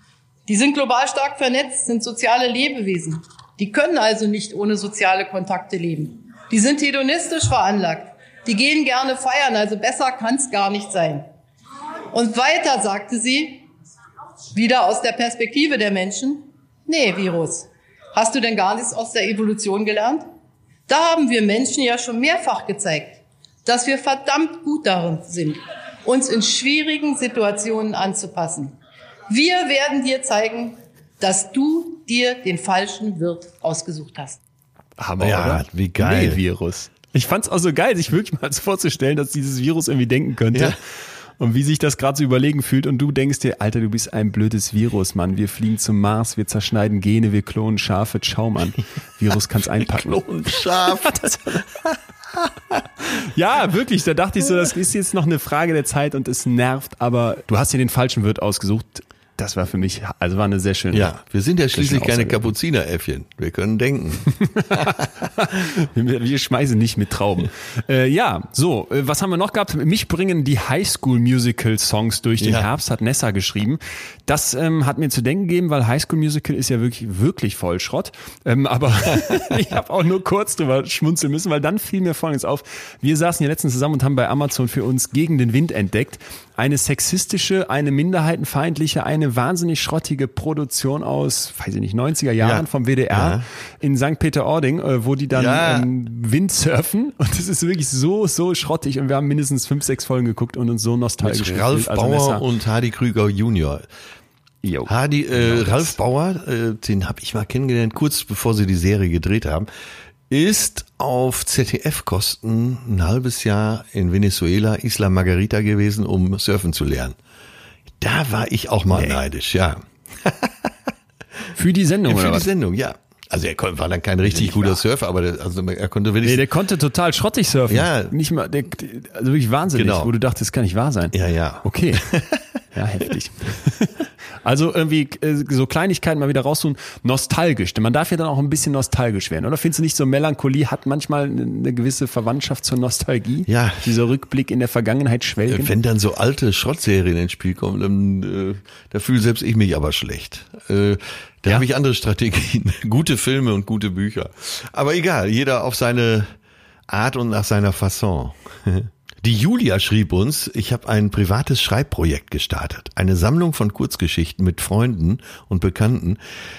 Die sind global stark vernetzt, sind soziale Lebewesen. Die können also nicht ohne soziale Kontakte leben. Die sind hedonistisch veranlagt. Die gehen gerne feiern, also besser kann es gar nicht sein. Und weiter sagte sie, wieder aus der Perspektive der Menschen, nee, Virus, hast du denn gar nichts aus der Evolution gelernt? Da haben wir Menschen ja schon mehrfach gezeigt, dass wir verdammt gut darin sind, uns in schwierigen Situationen anzupassen. Wir werden dir zeigen, dass du dir den falschen Wirt ausgesucht hast. Hammer, ja, oder? wie geil. Nee, Virus. Ich fand's auch so geil, sich wirklich mal vorzustellen, dass dieses Virus irgendwie denken könnte. Ja. Und wie sich das gerade so überlegen fühlt und du denkst dir, Alter, du bist ein blödes Virus, Mann. Wir fliegen zum Mars, wir zerschneiden Gene, wir klonen Schafe. Schau, Mann. Virus kann's einpacken. klonen Schaf. ja, wirklich. Da dachte ich so, das ist jetzt noch eine Frage der Zeit und es nervt, aber du hast dir den falschen Wirt ausgesucht das war für mich, also war eine sehr schöne. Ja, wir sind ja schließlich keine Kapuzineräffchen. Wir können denken. wir, wir, schmeißen nicht mit Trauben. Äh, ja, so, äh, was haben wir noch gehabt? Mich bringen die Highschool Musical Songs durch den ja. Herbst, hat Nessa geschrieben. Das ähm, hat mir zu denken gegeben, weil Highschool Musical ist ja wirklich, wirklich voll Schrott. Ähm, aber ich habe auch nur kurz drüber schmunzeln müssen, weil dann fiel mir folgendes auf. Wir saßen ja letztens zusammen und haben bei Amazon für uns gegen den Wind entdeckt eine sexistische, eine minderheitenfeindliche, eine wahnsinnig schrottige Produktion aus, weiß ich nicht, 90er Jahren ja. vom WDR ja. in St. Peter-Ording, äh, wo die dann ja. Windsurfen und das ist wirklich so, so schrottig und wir haben mindestens fünf, sechs Folgen geguckt und uns so nostalgisch Mit Ralf also Bauer und Hardy Krüger Junior. Jo. Hardy, äh, genau Ralf Bauer, äh, den habe ich mal kennengelernt, kurz bevor sie die Serie gedreht haben ist auf ZDF-Kosten ein halbes Jahr in Venezuela, Isla Margarita gewesen, um surfen zu lernen. Da war ich auch mal nee. neidisch, ja. Für die Sendung, ja, Für die was? Sendung, ja. Also er war dann kein richtig guter wahr. Surfer, aber der, also er konnte wirklich. Nee, der konnte total schrottig surfen. Ja. Nicht mal, der, also wirklich wahnsinnig, genau. wo du dachtest, das kann nicht wahr sein. Ja, ja. Okay. ja, heftig. Also irgendwie äh, so Kleinigkeiten mal wieder raussuchen, nostalgisch. Denn man darf ja dann auch ein bisschen nostalgisch werden, oder? Findest du nicht so, Melancholie hat manchmal eine gewisse Verwandtschaft zur Nostalgie? Ja. Dieser Rückblick in der Vergangenheit schwelgen. Wenn dann so alte Schrottserien ins Spiel kommen, dann äh, da fühle selbst ich mich aber schlecht. Äh, da ja. habe ich andere Strategien. gute Filme und gute Bücher. Aber egal, jeder auf seine Art und nach seiner Fasson. Die Julia schrieb uns, ich habe ein privates Schreibprojekt gestartet. Eine Sammlung von Kurzgeschichten mit Freunden und Bekannten.